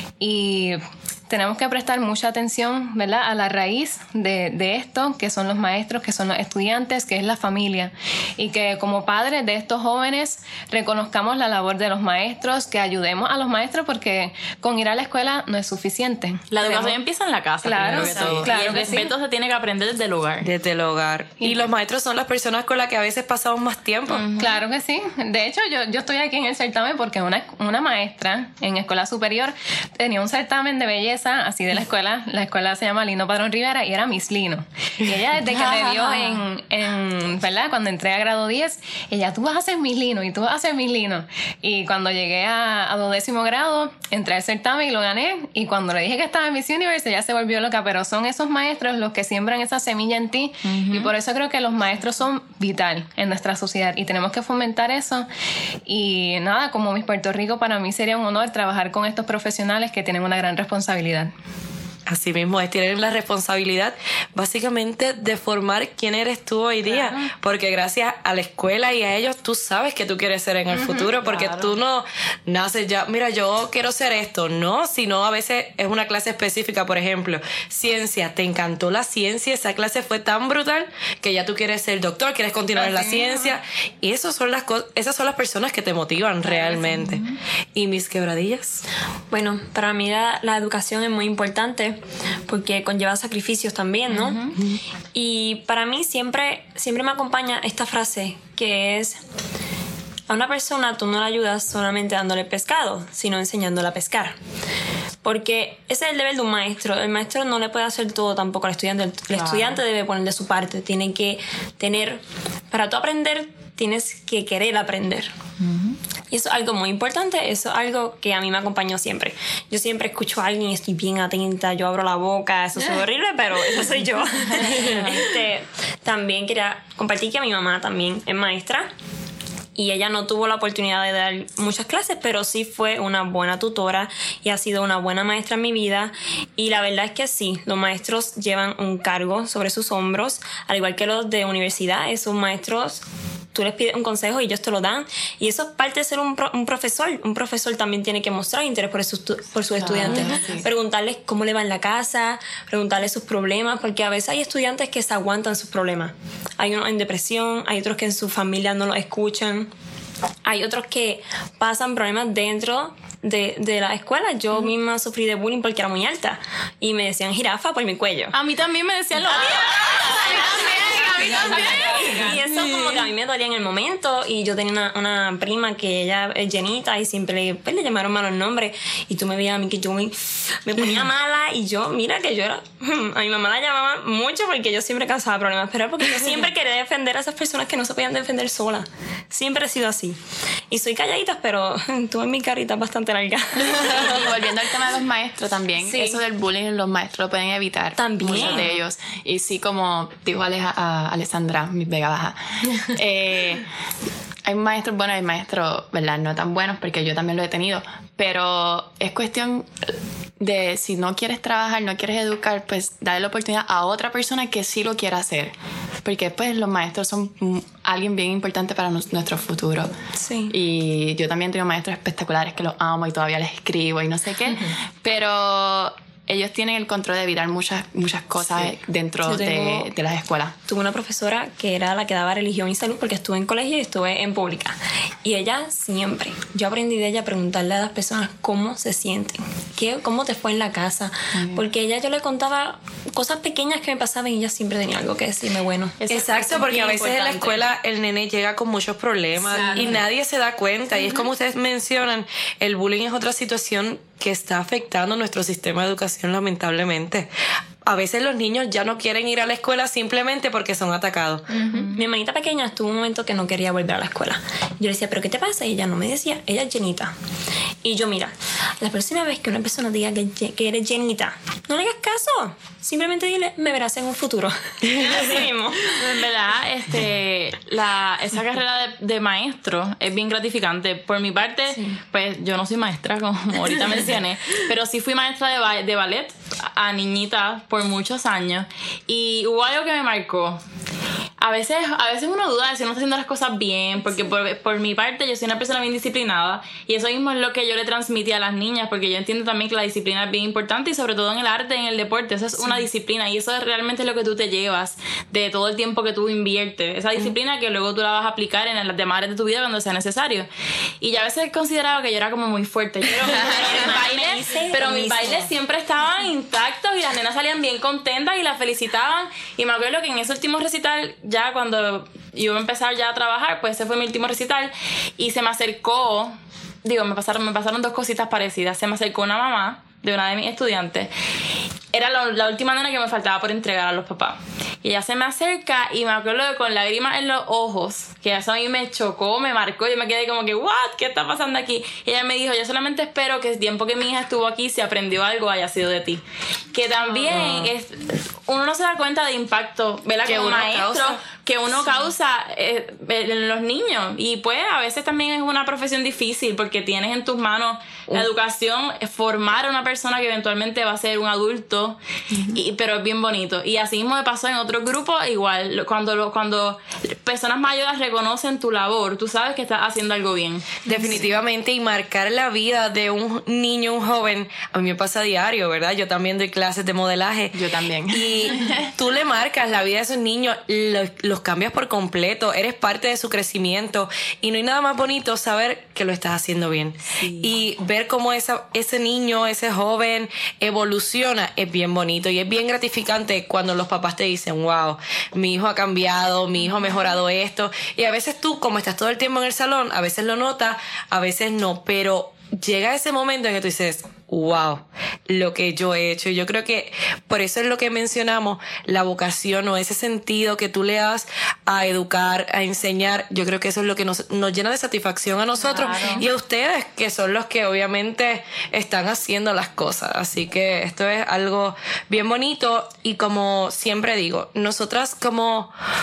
Y tenemos que prestar mucha atención, ¿verdad? A la raíz de, de, esto, que son los maestros, que son los estudiantes, que es la familia. Y que como padres de estos jóvenes reconozcamos la labor de los maestros, que ayudemos a los maestros porque con ir a la escuela no es suficiente. La educación empieza en la casa. Claro, que todo. claro y el que sí. respeto se tiene que aprender desde el hogar. Desde el hogar. Y los maestros son las personas con las que a veces pasamos más tiempo. Claro que sí. De hecho, yo, yo estoy aquí en el certamen porque una, una maestra en escuela superior tenía un certamen de belleza, así de la escuela. La escuela se llama Lino Padrón Rivera y era Miss Lino. Y ella desde que me vio en, en, ¿verdad? Cuando entré a grado 10, ella, tú vas a ser Miss Lino y tú vas a ser Miss Lino. Y cuando llegué a, a duodécimo grado, entré al certamen y lo gané. Y cuando le dije que estaba en Miss Universe, ella se volvió loca. Pero son esos maestros los que siembran esa semilla en ti. Y por eso creo que los maestros son vital en nuestra sociedad y tenemos que fomentar eso. Y nada, como Miss Puerto Rico, para mí sería un honor trabajar con estos profesionales que tienen una gran responsabilidad. Así mismo es, tienen la responsabilidad básicamente de formar quién eres tú hoy día, claro. porque gracias a la escuela y a ellos tú sabes que tú quieres ser en el uh -huh, futuro, porque claro. tú no naces ya, mira, yo quiero ser esto, no, sino a veces es una clase específica, por ejemplo, ciencia, te encantó la ciencia, esa clase fue tan brutal que ya tú quieres ser doctor, quieres continuar en la ciencia, y esas son las esas son las personas que te motivan realmente. ¿Y mis quebradillas? Bueno, para mí la, la educación es muy importante porque conlleva sacrificios también, ¿no? Uh -huh. Y para mí siempre, siempre me acompaña esta frase que es, a una persona tú no la ayudas solamente dándole pescado, sino enseñándola a pescar. Porque ese es el deber de un maestro. El maestro no le puede hacer todo tampoco al estudiante. El, claro. estudiante debe poner de su parte. Tiene que tener, para tú aprender, tienes que querer aprender. Uh -huh. Y eso es algo muy importante, eso es algo que a mí me acompañó siempre. Yo siempre escucho a alguien estoy bien atenta, yo abro la boca, eso es horrible, pero eso soy yo. este, también quería compartir que mi mamá también es maestra y ella no tuvo la oportunidad de dar muchas clases, pero sí fue una buena tutora y ha sido una buena maestra en mi vida. Y la verdad es que sí, los maestros llevan un cargo sobre sus hombros, al igual que los de universidad, esos maestros tú les pides un consejo y ellos te lo dan. Y eso es parte de ser un, pro, un profesor. Un profesor también tiene que mostrar interés por, sus, por sus estudiantes. Sí. Preguntarles cómo le va en la casa, preguntarles sus problemas, porque a veces hay estudiantes que se aguantan sus problemas. Hay unos en depresión, hay otros que en su familia no los escuchan. Hay otros que pasan problemas dentro de, de la escuela. Yo uh -huh. misma sufrí de bullying porque era muy alta y me decían jirafa por mi cuello. A mí también me decían lo mismo. Y eso como que a mí me dolía en el momento y yo tenía una, una prima que ella es llenita y siempre le, pues, le llamaron malos nombres y tú me veías a mí que yo me, me ponía mala y yo, mira que yo era, a mi mamá la llamaba mucho porque yo siempre causaba problemas, pero era porque yo siempre quería defender a esas personas que no se podían defender solas. Siempre he sido así. Y soy calladita, pero tuve mi carita bastante larga. y volviendo al tema de los maestros también, sí. eso del bullying los maestros lo pueden evitar. También. Muchos de ellos. Y sí, como dijo Aleja, a Alessandra, mi Vega Baja, eh, hay maestros buenos y maestros, ¿verdad? No tan buenos, porque yo también lo he tenido, pero es cuestión de si no quieres trabajar, no quieres educar, pues darle la oportunidad a otra persona que sí lo quiera hacer. Porque pues los maestros son alguien bien importante para nuestro futuro. Sí. Y yo también tengo maestros espectaculares que los amo y todavía les escribo y no sé qué. Uh -huh. Pero ellos tienen el control de evitar muchas, muchas cosas sí. dentro tengo, de, de, las escuelas. Tuve una profesora que era la que daba religión y salud porque estuve en colegio y estuve en pública. Y ella siempre, yo aprendí de ella a preguntarle a las personas cómo se sienten, qué, cómo te fue en la casa. Mm. Porque ella yo le contaba cosas pequeñas que me pasaban y ella siempre tenía algo que decirme bueno. Exacto, eso porque a veces importante. en la escuela el nene llega con muchos problemas claro. y nadie se da cuenta. Y es como ustedes mencionan, el bullying es otra situación que está afectando nuestro sistema de educación lamentablemente. A veces los niños ya no quieren ir a la escuela simplemente porque son atacados. Uh -huh. Mi hermanita pequeña estuvo un momento que no quería volver a la escuela. Yo le decía, ¿pero qué te pasa? Y ella no me decía, ella es llenita. Y yo, mira, la próxima vez que una persona diga que, que eres llenita, no le hagas caso. Simplemente dile, me verás en un futuro. Así mismo. En verdad, este, la, esa carrera de, de, maestro es bien gratificante. Por mi parte, sí. pues yo no soy maestra, como ahorita mencioné, pero sí fui maestra de, ba de ballet a niñitas por muchos años. Y hubo algo que me marcó. a veces, a veces uno duda de si uno está haciendo las cosas bien, porque por, por, mi parte yo soy una persona bien disciplinada y eso mismo es lo que yo le transmití a las niñas, porque yo entiendo también que la disciplina es bien importante y sobre todo en el arte, en el deporte, eso es una disciplina y eso es realmente lo que tú te llevas de todo el tiempo que tú inviertes, esa disciplina que luego tú la vas a aplicar en las demás áreas de tu vida cuando sea necesario. Y ya a veces consideraba que yo era como muy fuerte, pero, pero mis bailes siempre estaban intactos y las nenas salían bien contentas y las felicitaban y me acuerdo que en ese último recital ya cuando a empezar ya a trabajar, pues ese fue mi último recital y se me acercó, digo, me pasaron, me pasaron dos cositas parecidas, se me acercó una mamá de una de mis estudiantes. Era la, última nena que me faltaba por entregar a los papás. Y ella se me acerca y me acuerdo de con lágrimas en los ojos, que eso a mí me chocó, me marcó. Yo me quedé como que, ¿what? ¿Qué está pasando aquí? Y ella me dijo, yo solamente espero que el tiempo que mi hija estuvo aquí, si aprendió algo, haya sido de ti. Que también es, uno no se da cuenta de impacto, ¿verdad? Que un maestro que uno causa eh, en los niños. Y pues a veces también es una profesión difícil porque tienes en tus manos la educación, formar a una persona que eventualmente va a ser un adulto, y, pero es bien bonito. Y así mismo me pasó en otros grupos, igual, cuando, cuando personas mayores reconocen tu labor, tú sabes que estás haciendo algo bien. Definitivamente, y marcar la vida de un niño, un joven, a mí me pasa a diario, ¿verdad? Yo también doy clases de modelaje. Yo también. Y tú le marcas la vida de esos niños, los cambias por completo, eres parte de su crecimiento y no hay nada más bonito saber que lo estás haciendo bien. Y ver cómo esa, ese niño, ese joven evoluciona es bien bonito y es bien gratificante cuando los papás te dicen, wow, mi hijo ha cambiado, mi hijo ha mejorado esto. Y a veces tú, como estás todo el tiempo en el salón, a veces lo notas, a veces no, pero llega ese momento en que tú dices, wow, lo que yo he hecho. Y yo creo que por eso es lo que mencionamos, la vocación o ese sentido que tú le das a educar, a enseñar. Yo creo que eso es lo que nos, nos llena de satisfacción a nosotros y a ustedes, que son los que obviamente están haciendo las cosas. Así que esto es algo bien bonito y como siempre digo, nosotras como,